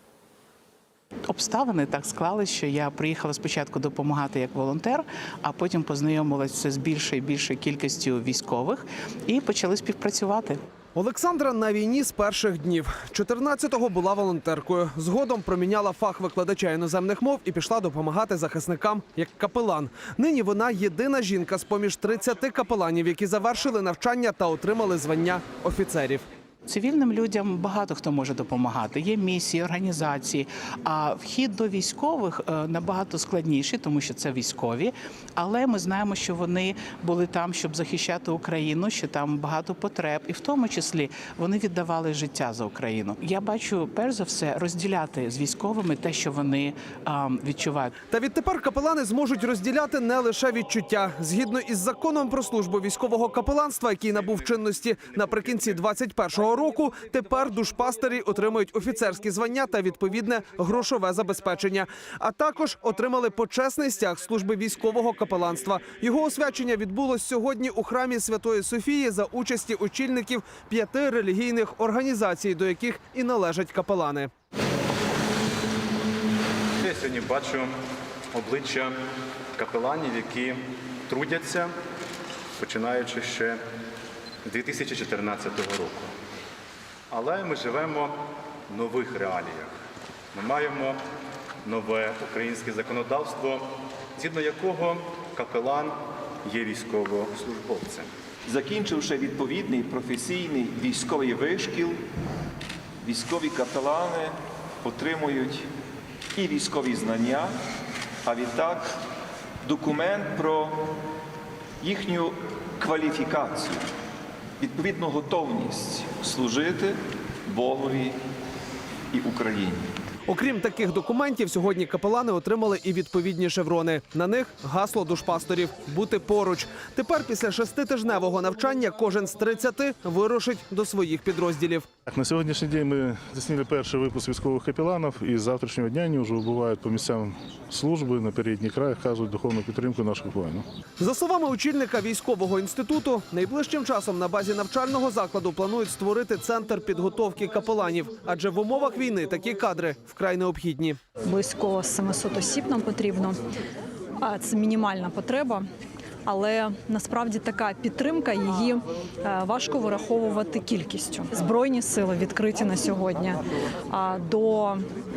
Обставини так склалися, що я приїхала спочатку допомагати як волонтер, а потім познайомилася з більшою і більшою кількістю військових і почали співпрацювати. Олександра на війні з перших днів. 14-го була волонтеркою. Згодом проміняла фах викладача іноземних мов і пішла допомагати захисникам як капелан. Нині вона єдина жінка з поміж 30 капеланів, які завершили навчання та отримали звання офіцерів. Цивільним людям багато хто може допомагати. Є місії, організації. А вхід до військових е, набагато складніший, тому що це військові. Але ми знаємо, що вони були там, щоб захищати Україну, що там багато потреб, і в тому числі вони віддавали життя за Україну. Я бачу, перш за все, розділяти з військовими те, що вони відчувають. Та відтепер капелани зможуть розділяти не лише відчуття. Згідно із законом про службу військового капеланства, який набув чинності наприкінці 21-го року, тепер душпастері отримують офіцерські звання та відповідне грошове забезпечення. А також отримали почесний стяг служби військового капеланства. Його освячення відбулось сьогодні у храмі Святої Софії за участі очільників п'яти релігійних організацій, до яких і належать капелани. Я сьогодні бачу обличчя капеланів, які трудяться, починаючи ще з 2014 року. Але ми живемо в нових реаліях. Ми маємо нове українське законодавство, згідно якого капелан є військовослужбовцем. Закінчивши відповідний професійний військовий вишкіл, військові капелани отримують і військові знання, а відтак документ про їхню кваліфікацію, відповідну готовність служити Богові і Україні. Окрім таких документів, сьогодні капелани отримали і відповідні шеврони. На них гасло душпасторів бути поруч. Тепер, після шеститижневого навчання, кожен з 30 вирушить до своїх підрозділів. На сьогоднішній день ми здійснили перший випуск військових капеланів і з завтрашнього дня вони вже вибувають по місцям служби на передній край, вказують духовну підтримку наших воїнів. За словами очільника військового інституту, найближчим часом на базі навчального закладу планують створити центр підготовки капеланів, адже в умовах війни такі кадри вкрай необхідні. близько 700 осіб нам потрібно. А Це мінімальна потреба. Але насправді така підтримка її е, важко вираховувати кількістю. Збройні сили відкриті на сьогодні до